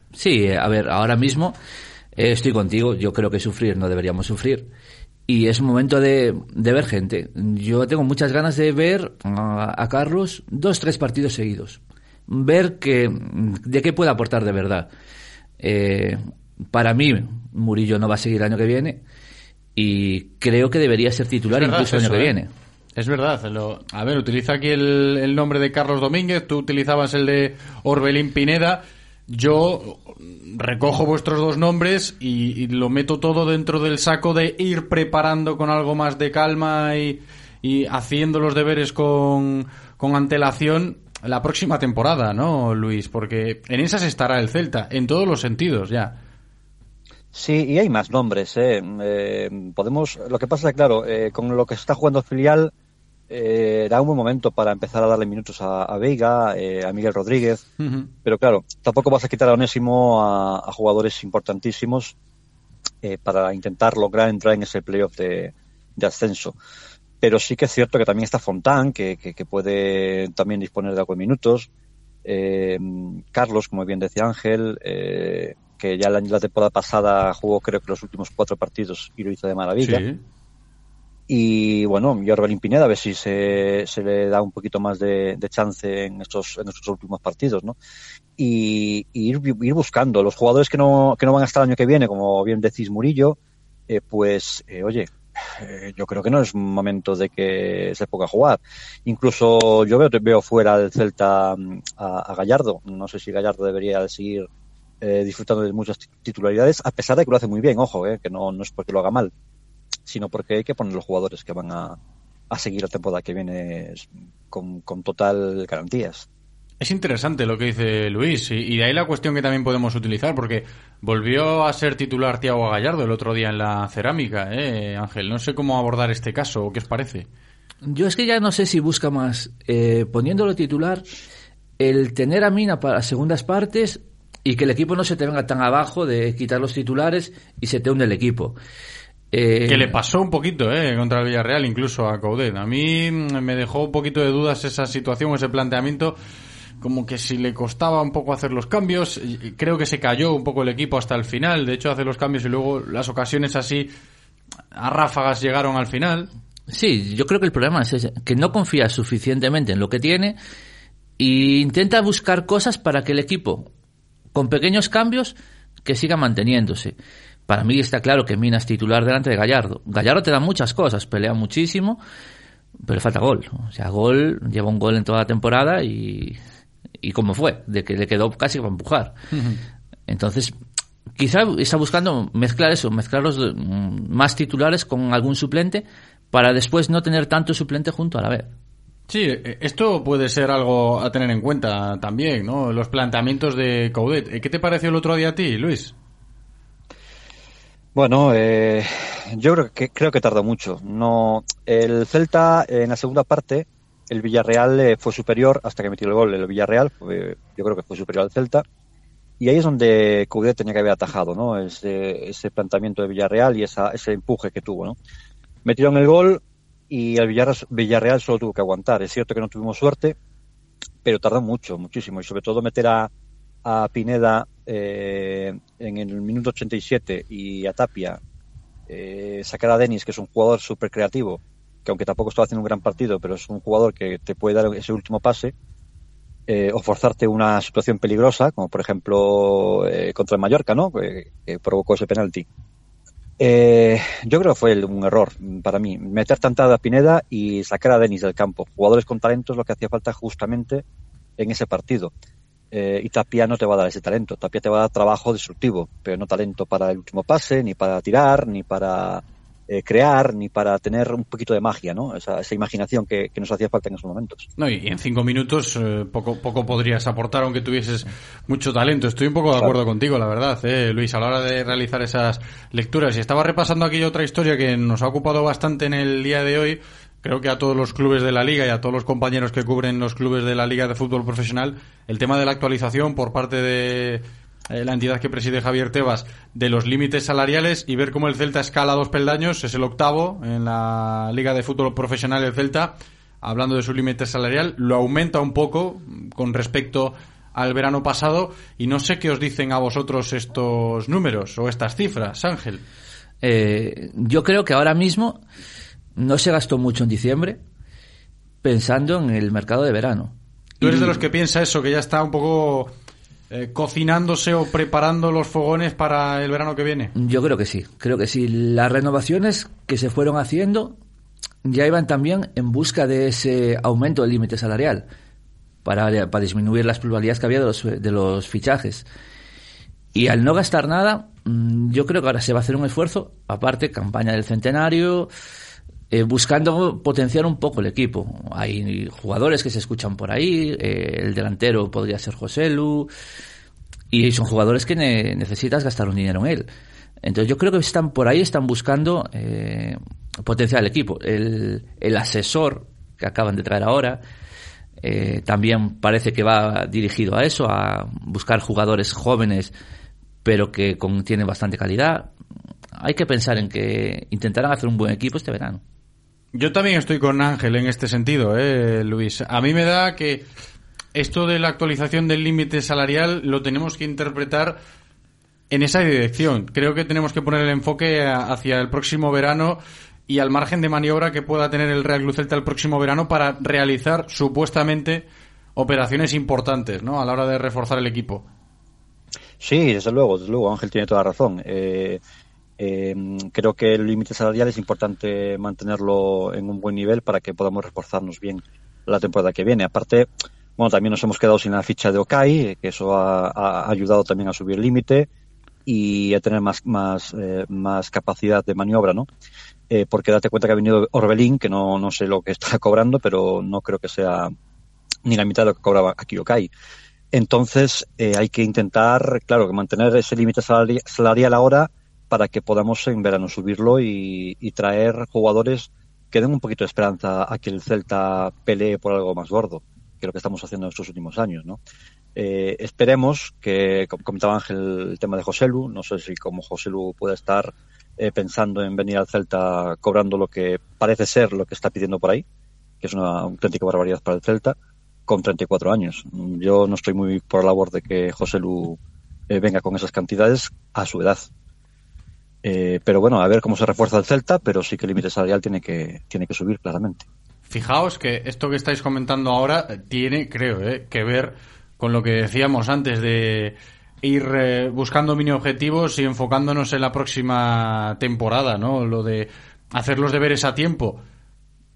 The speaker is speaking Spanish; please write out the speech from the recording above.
Sí, a ver, ahora mismo eh, estoy contigo, yo creo que sufrir no deberíamos sufrir. Y es momento de, de ver gente. Yo tengo muchas ganas de ver a, a, Carlos dos, tres partidos seguidos. Ver que, de qué puede aportar de verdad. Eh, para mí, Murillo no va a seguir el año que viene y creo que debería ser titular verdad, incluso el año que ¿eh? viene. Es verdad. Lo, a ver, utiliza aquí el, el, nombre de Carlos Domínguez, tú utilizabas el de Orbelín Pineda. Yo recojo vuestros dos nombres y, lo meto todo dentro del saco de ir preparando con algo más de calma y, y haciendo los deberes con, con, antelación la próxima temporada, ¿no, Luis? Porque en esas estará el Celta, en todos los sentidos ya. Sí, y hay más nombres. ¿eh? Eh, podemos, lo que pasa claro, eh, con lo que está jugando filial, eh, era un buen momento para empezar a darle minutos a, a Veiga, eh, a Miguel Rodríguez, uh -huh. pero claro, tampoco vas a quitar a Onésimo a, a jugadores importantísimos eh, para intentar lograr entrar en ese playoff de, de, ascenso. Pero sí que es cierto que también está Fontán, que, que, que puede también disponer de algo de minutos. Eh, Carlos, como bien decía Ángel, eh, que ya la, la, temporada pasada jugó creo que los últimos cuatro partidos y lo hizo de maravilla. Sí. Y bueno, y Orbelín Pineda a ver si se, se le da un poquito más de, chance en estos, en estos últimos partidos, ¿no? Y, ir, ir, buscando los jugadores que no, que no van a estar el año que viene, como bien decís Murillo, eh, pues, eh, oye, eh, yo creo que no es momento de que se ponga a jugar. Incluso yo veo, veo fuera del Celta mm, a, a Gallardo. No sé si Gallardo debería seguir eh, disfrutando de muchas titularidades, a pesar de que lo hace muy bien, ojo, eh, que no, no es porque lo haga mal, sino porque hay que poner los jugadores que van a, a seguir la temporada que viene con, con total garantías. Es interesante lo que dice Luis y, y, de ahí la cuestión que también podemos utilizar porque volvió a ser titular Tiago Gallardo el otro día en la cerámica, ¿eh, Ángel? No sé cómo abordar este caso, ¿qué os parece? Yo es que ya no sé si busca más eh, poniéndolo titular el tener a Mina para segundas partes y que el equipo no se te venga tan abajo de quitar los titulares y se te hunde el equipo. Eh... Que le pasó un poquito eh, contra el Villarreal, incluso a Coudet. A mí me dejó un poquito de dudas esa situación, ese planteamiento como que si le costaba un poco hacer los cambios, creo que se cayó un poco el equipo hasta el final, de hecho hace los cambios y luego las ocasiones así a ráfagas llegaron al final. Sí, yo creo que el problema es ese, que no confía suficientemente en lo que tiene e intenta buscar cosas para que el equipo, con pequeños cambios, que siga manteniéndose. Para mí está claro que Mina es titular delante de Gallardo. Gallardo te da muchas cosas, pelea muchísimo, pero le falta gol. O sea, gol, lleva un gol en toda la temporada y y cómo fue, de que le quedó casi para empujar. Uh -huh. Entonces, quizá está buscando mezclar eso, mezclar los más titulares con algún suplente para después no tener tanto suplente junto a la vez. Sí, esto puede ser algo a tener en cuenta también, ¿no? Los planteamientos de Coudet. ¿Qué te pareció el otro día a ti, Luis? Bueno, eh, yo creo que creo que tardó mucho. No, el Celta en la segunda parte el Villarreal eh, fue superior hasta que metió el gol. El Villarreal, yo creo que fue superior al Celta. Y ahí es donde Coudet tenía que haber atajado, ¿no? Ese, ese planteamiento de Villarreal y esa, ese empuje que tuvo, ¿no? Metieron el gol y el Villarreal, Villarreal solo tuvo que aguantar. Es cierto que no tuvimos suerte, pero tardó mucho, muchísimo. Y sobre todo meter a, a Pineda eh, en el minuto 87 y a Tapia, eh, sacar a Denis, que es un jugador súper creativo, que aunque tampoco estaba haciendo un gran partido, pero es un jugador que te puede dar ese último pase, eh, o forzarte una situación peligrosa, como por ejemplo contra el Mallorca, ¿no? Que, provocó ese penalti. Eh, yo creo que fue un error para mí, meter tanta a Pineda y sacar a Denis del campo. Jugadores con talento es lo que hacía falta justamente en ese partido. Eh, y Tapia no te va a dar ese talento. Tapia te va a dar trabajo destructivo, pero no talento para el último pase, ni para tirar, ni para eh, crear ni para tener un poquito de magia, ¿no? Esa, esa imaginación que, que, nos hacía falta en esos momentos. No, y en cinco minutos eh, poco, poco podrías aportar aunque tuvieses mucho talento. Estoy un poco de acuerdo claro. contigo, la verdad, eh, Luis, a la hora de realizar esas lecturas. Y estaba repasando aquí otra historia que nos ha ocupado bastante en el día de hoy. Creo que a todos los clubes de la liga y a todos los compañeros que cubren los clubes de la liga de fútbol profesional, el tema de la actualización por parte de eh, la entidad que preside Javier Tebas, de los límites salariales y ver cómo el Celta escala dos peldaños, es el octavo en la Liga de Fútbol Profesional del Celta, hablando de su límite salarial, lo aumenta un poco con respecto al verano pasado y no sé qué os dicen a vosotros estos números o estas cifras, Ángel. Eh, yo creo que ahora mismo no se gastó mucho en diciembre pensando en el mercado de verano. Tú eres y... de los que piensa eso, que ya está un poco eh, cocinándose o preparando los fogones para el verano que viene? Yo creo que sí, creo que sí. Las renovaciones que se fueron haciendo ya iban también en busca de ese aumento del límite salarial para, para disminuir las pluralidades que había de los, de los fichajes. Y al no gastar nada, mm, yo creo que ahora se va a hacer un esfuerzo, aparte, campaña del centenario, eh, buscando potenciar un poco el equipo. Hay jugadores que se escuchan por ahí, eh, el delantero podría ser José Lu, y son jugadores que ne necesitas gastar un dinero en él. Entonces yo creo que están por ahí, están buscando eh, potenciar el equipo. El, el, asesor que acaban de traer ahora eh, también parece que va dirigido a eso, a buscar jugadores jóvenes pero que con, tienen bastante calidad. Hay que pensar en que intentarán hacer un buen equipo este verano. Yo también estoy con Ángel en este sentido, ¿eh, Luis. A mí me da que esto de la actualización del límite salarial lo tenemos que interpretar en esa dirección. Creo que tenemos que poner el enfoque hacia el próximo verano y al margen de maniobra que pueda tener el Real Club el próximo verano para realizar supuestamente operaciones importantes, ¿no? A la hora de reforzar el equipo. Sí, desde luego, desde luego, Ángel tiene toda la razón. Eh, eh, creo que el límite salarial es importante mantenerlo en un buen nivel para que podamos reforzarnos bien la temporada que viene. Aparte, bueno, también nos hemos quedado sin la ficha de Okai, que eso ha, ha ayudado también a subir el límite y a tener más, más, eh, más capacidad de maniobra, ¿no? Eh, porque date cuenta que ha venido Orbelín, que no, no sé lo que está cobrando, pero no creo que sea ni la mitad de lo que cobraba aquí Okai. Entonces, eh, hay que intentar, claro, que mantener ese límite salari salarial ahora para que podamos en verano subirlo y, traer jugadores que den un poquito de esperanza a que el Celta pelee por algo más gordo, que lo que estamos haciendo en estos últimos años, ¿no? Eh, esperemos que, como comentaba Ángel, el tema de Joselu, no sé si como Joselu puede estar eh, pensando en venir al Celta cobrando lo que parece ser lo que está pidiendo por ahí, que es una auténtica barbaridad para el Celta, con 34 años. Yo no estoy muy por la labor de que Joselu eh, venga con esas cantidades a su edad. Eh, pero bueno, a ver cómo se refuerza el Celta, pero sí que el límite salarial tiene que, tiene que subir claramente. Fijaos que esto que estáis comentando ahora tiene, creo, eh, que ver con lo que decíamos antes de ir eh, buscando mini objetivos y enfocándonos en la próxima temporada, ¿no? Lo de hacer los deberes a tiempo.